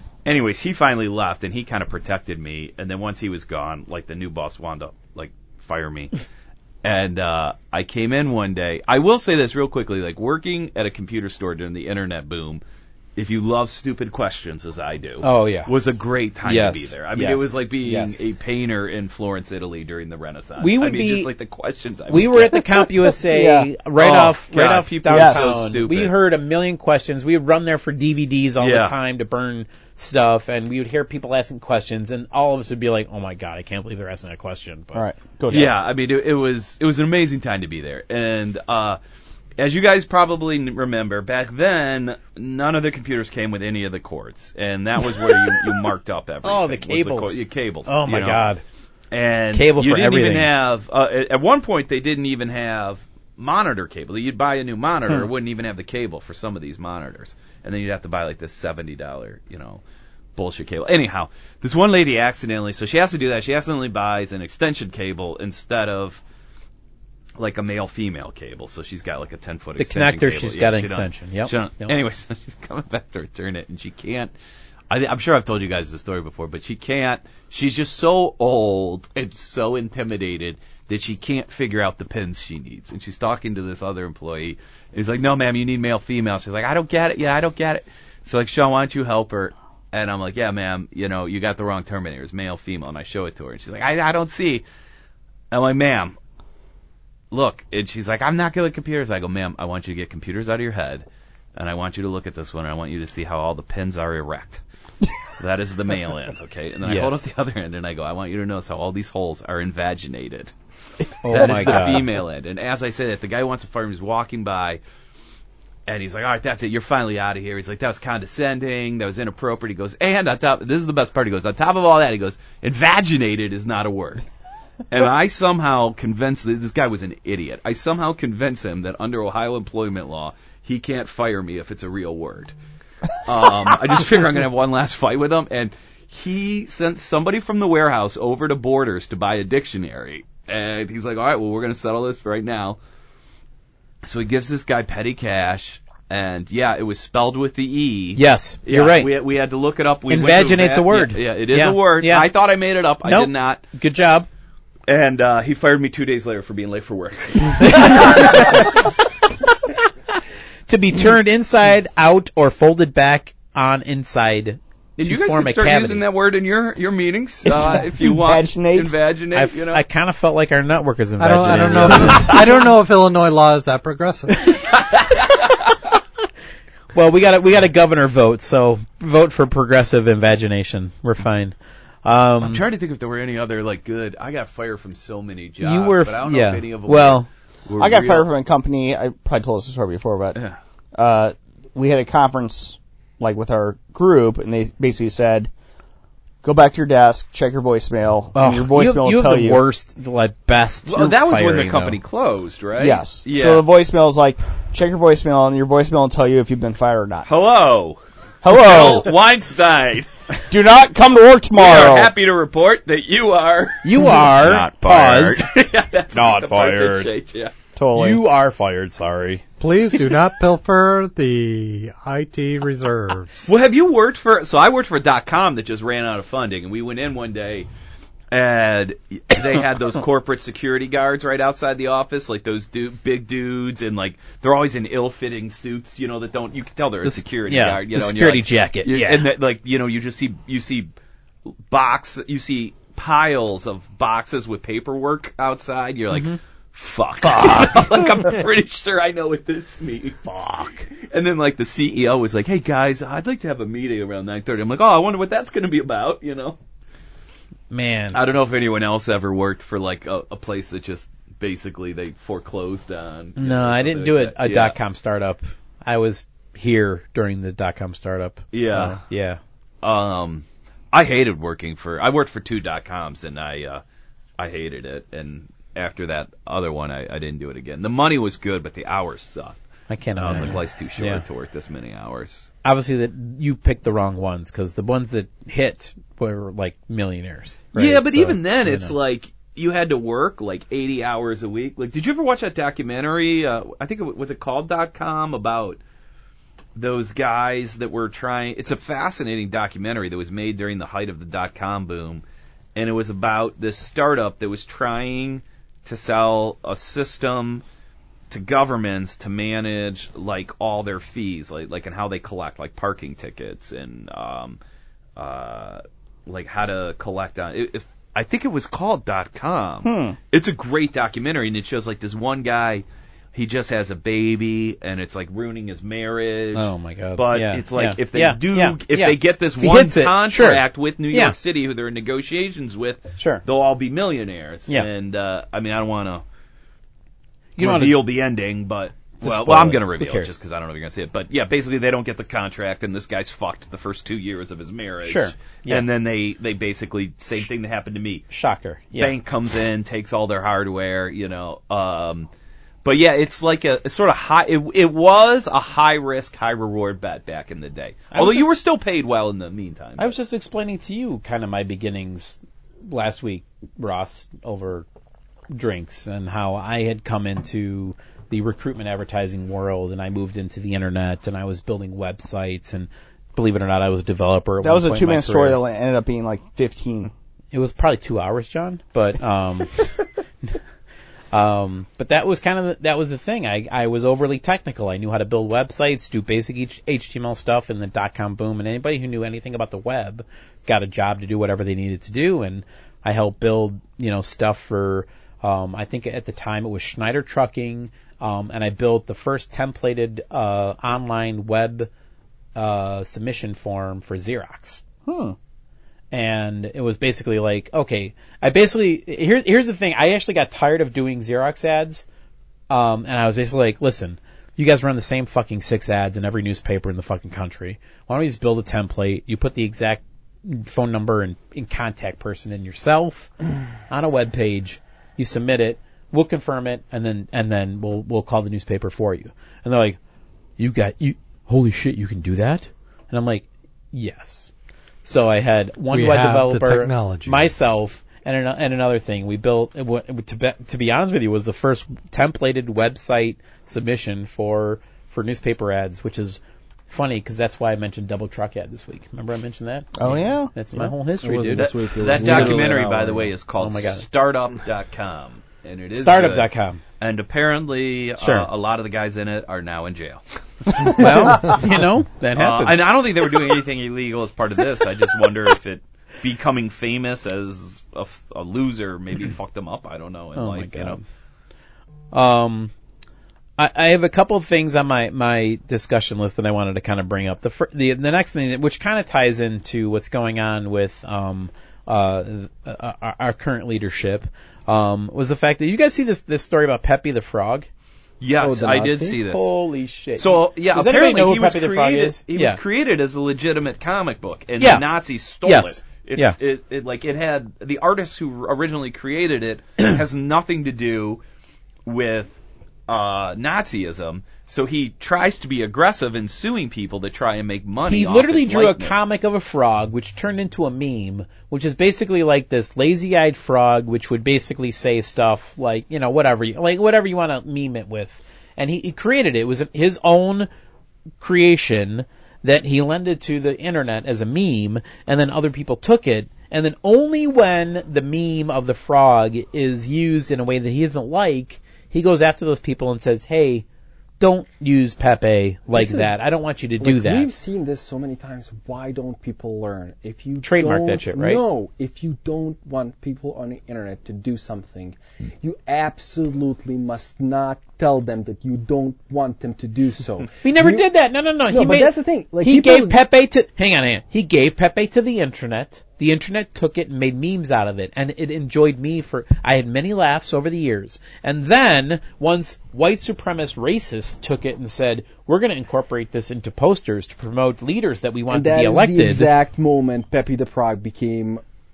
anyways, he finally left, and he kind of protected me. And then once he was gone, like the new boss wound up like fire me. And uh, I came in one day. I will say this real quickly: like working at a computer store during the internet boom, if you love stupid questions as I do, Oh, yeah. was a great time Yes. to be there. I mean, it Yes. was like being Yes. a painter in Florence, Italy during the Renaissance. We I would mean, be- just like the questions. I We was were at the Comp USA Yeah. right Oh, off, right God, off people are so downtown. stupid. we heard a million questions. We would run there for DVDs all Yeah. the time to burn stuff, and we would hear people asking questions, and all of us would be like, "Oh my god, I can't believe they're asking that question." But All right, go. Yeah, I mean, it, it was it was an amazing time to be there, and uh, as you guys probably n- remember, back then none of the computers came with any of the cords, and that was where you, you marked up everything. Oh, the was cables. cord- your cables. oh my you know. god, and Cable you for didn't everything. even have uh, at- at one point they didn't even have monitor cable you'd buy a new Hmm. monitor it wouldn't even have the cable for some of these monitors and then you'd have to buy like this $70 you know bullshit cable anyhow this one lady accidentally so she has to do that she accidentally buys an extension cable instead of like a male female cable so she's got like a 10 foot The extension connector, cable. she's Yeah, got an she don't- extension. Yep. she don't- Yep. anyway so she's coming back to return it and she can't I, thi- I'm sure I've told you guys the story before, but she can't. She's just so old and so intimidated that she can't figure out the pins she needs. And she's talking to this other employee. And he's like, "No, ma'am, you need male, female." She's like, "I don't get it. Yeah, I don't get it." So like, Sean, why don't you help her? And I'm like, "Yeah, ma'am. You know, you got the wrong terminator. It's male, female." And I show it to her, and she's like, "I, I don't see." I'm like, "Ma'am, look." And she's like, "I'm not good at computers." I go, "Ma'am, I want you to get computers out of your head." And I want you to look at this one, and I want you to see how all the pins are erect. That is the male end, okay? And then I hold up Yes. the other end and I go, I want you to notice how all these holes are invaginated. oh That is my the god, female end. And as I say that, the guy who wants to fire him is walking by and he's like, All right, that's it, you're finally out of here. He's like, That was condescending, that was inappropriate. He goes, and on top this is the best part, he goes, On top of all that, he goes, Invaginated is not a word. And I somehow convinced this guy was an idiot. I somehow convinced him that under Ohio employment law, he can't fire me if it's a real word. Um, I just figure I'm gonna have one last fight with him, and he sent somebody from the warehouse over to Borders to buy a dictionary, and he's like, "All right, well, we're gonna settle this right now." So he gives this guy petty cash, and yeah, it was spelled with the e. yes, Yeah, you're right. We, we had to look it up. We went to Invaginate's a Inva- word. Yeah, yeah, it is Yeah, a word. yeah. I thought I made it up. I Nope. did not. Good job. And uh, he fired me two days later for being late for work. To be turned inside out or folded back on inside to Did you guys form can a start cavity. using that word in your your meetings uh, if you want? Invaginate? Invaginate. I, you know. I kind of felt like our network is I invaginated. don't. I don't know. If, I don't know if Illinois law is that progressive. Well, we got a, we got a governor vote, so vote for progressive invagination. We're fine. I'm Um, trying to think if there were any other like good. I got fired from so many jobs, you were, but I don't know yeah. if any of them. well, were, were I got real. fired from a company. I probably told this story before, but Yeah. uh, we had a conference like with our group, and they basically said, "Go back to your desk, check your voicemail, oh, and your voicemail you, you have will tell the you." worst, like best. Well, that was when firing, the company though. closed, right? Yes. Yeah. So the voicemail is like, check your voicemail, and your voicemail will tell you if you've been fired or not. Hello, Hello, Weinstein. do not come to work We tomorrow. are happy to report that you are You are not fired. pause. yeah, that's Not the part that fired. shakes you. Totally. You are fired. Sorry. Please do not pilfer the IT reserves. Well, have you worked for? So I worked for dot com that just ran out of funding, and we went in one day, and they had those corporate security guards right outside the office, like those du- big dudes, and like they're always in ill-fitting suits, you know, that don't. You can tell they're a security yeah, guard, you the know, and you're security like- jacket, you're- yeah. and that like you know, you just see you see Mm-hmm. box, you see piles of boxes with paperwork outside. You're like. fuck. Fuck. like I'm pretty sure I know what this means. Fuck. And then like the CEO was like, hey guys, I'd like to have a meeting around 9:30. I'm like, oh, I wonder what that's going to be about. You know. Man. I don't know if anyone else ever worked for like a, a place that just basically they foreclosed on. you No, know, I something didn't do like a, that. a Yeah. dot com startup. I was here during the dot com startup. Yeah. So, yeah. um I hated working for I worked for two dot coms and I uh I hated it and after that other one I, I didn't do it again. The money was good but the hours sucked. I can't. And I was like imagine. life's too short Yeah. to work this many hours. Obviously, that you picked the wrong ones because the ones that hit were like millionaires. right? Yeah, but So, even then you it's know. like you had to work like 80 hours a week. Like did you ever watch that documentary uh I think it wa- was it called dot com about those guys that were trying it's a fascinating documentary that was made during the height of the dot com boom and it was about this startup that was trying to sell a system to governments to manage like all their fees like like and how they collect like parking tickets and um uh like how to collect on if, if I think it was called dot com. Hmm. It's a great documentary and it shows like this one guy he just has a baby and it's like ruining his marriage. Oh my god. But Yeah, it's like yeah, if they yeah, do, yeah, if yeah. they get this If he one hits it, sure. contract with New Yeah. York City, who they're in negotiations with, Sure. they'll all be millionaires. Yeah. And uh, I mean, I don't want to You don't wanna- reveal the ending, but To well, spoil well, I'm it. going to Who reveal it cares? just because I don't know if you're going to see it. But yeah, basically they don't get the contract, and this guy's fucked the first two years of his marriage. Sure. Yeah. And then they they basically same thing that happened to me shocker. Yeah. bank comes in, takes all their hardware, you know. Um, but yeah, it's like a it's sort of high. It, it was a high risk, high reward bet back in the day. was Although you just- were still paid well in the meantime. I was just explaining to you kind of my beginnings last week, Ross, over drinks and how I had come into the recruitment advertising world and I moved into the internet and I was building websites and believe it or not, I was a developer. at That one was a point in two my man story career. that ended up being like 15. It was probably two hours, John, but, um, Um, but that was kind of the, that was the thing. I, I was overly technical. I knew how to build websites, do basic H- HTML stuff in the dot com boom, and anybody who knew anything about the web got a job to do whatever they needed to do. And I helped build you know stuff for um, I think at the time it was Schneider Trucking, um, and I built the first templated uh, online web uh, submission form for Xerox and it was basically like, okay, I basically here's here's the thing. I actually got tired of doing Xerox ads, um, and I was basically like, listen, you guys run the same fucking six ads in every newspaper in the fucking country. Why don't we just build a template? You put the exact phone number and, and contact person in yourself on a web page. You submit it. We'll confirm it, and then and then we'll we'll call the newspaper for you. And they're like, you got you. Holy shit, you can do that? And I'm like, yes. So I had one We web have the developer, technology. myself, and an, and another thing. We built it wa- to be, to be honest with you was the first templated website submission for for newspaper ads, which is funny because that's why I mentioned double truck ad this week. Remember I mentioned that? Oh, yeah. that's my whole history, It wasn't dude. this that, week it that was literally documentary, an by hour the way, ago. is called Oh my God. Startup.com, and it is good. Startup.com. And apparently, Sure. uh, a lot of the guys in it are now in jail. well, you know that Uh, happens. and I don't think they were doing anything illegal as part of this. I just wonder if it becoming famous as a, f- a loser maybe fucked them up. I don't know. And Oh my like, you know, God. Um, I, I have a couple of things on my, my discussion list that I wanted to kind of bring up. The, fir- the the next thing, that- which kind of ties into what's going on with um uh th- uh, our, our current leadership, um was the fact that you guys see this this story about Pepe the Frog. Oh, yes, the I did Nazi? see this. Holy shit! So yeah, Does anybody apparently know he who was Pepe the Frog created. is? He Yeah. was created as a legitimate comic book, and Yeah. the Nazis stole Yes. it. It's, Yeah. it, it like it had the artist who originally created it has nothing to do with uh, Nazism. So he tries to be aggressive in suing people that try and make money. He off literally his drew likeness. a comic of a frog, which turned into a meme, which is basically like this lazy-eyed frog, which would basically say stuff like, you know, whatever, you, like whatever you want to meme it with. And he, he created it. It was his own creation that he lended to the internet as a meme, and then other people took it. And then only when the meme of the frog is used in a way that he doesn't like, he goes after those people and says, "Hey, don't use Pepe like This is- that. I don't want you to do Like, that. We've seen this so many times. Why don't people learn? If you Trademark that don't- shit, right? No, if you don't want people on the internet to do something, Hmm. you absolutely must not tell them that you don't want them to do so. We never You- did that. No, no, no. No, but that's the thing. Like, he people- gave Pepe to. Hang on, hang on. He gave Pepe to the internet. The internet took it and made memes out of it, and it enjoyed me for. I had many laughs over the years. And then once white supremacist racists took it and said, "We're going to incorporate this into posters to promote leaders that we want And to that be is elected." the exact moment Pepe the Prague became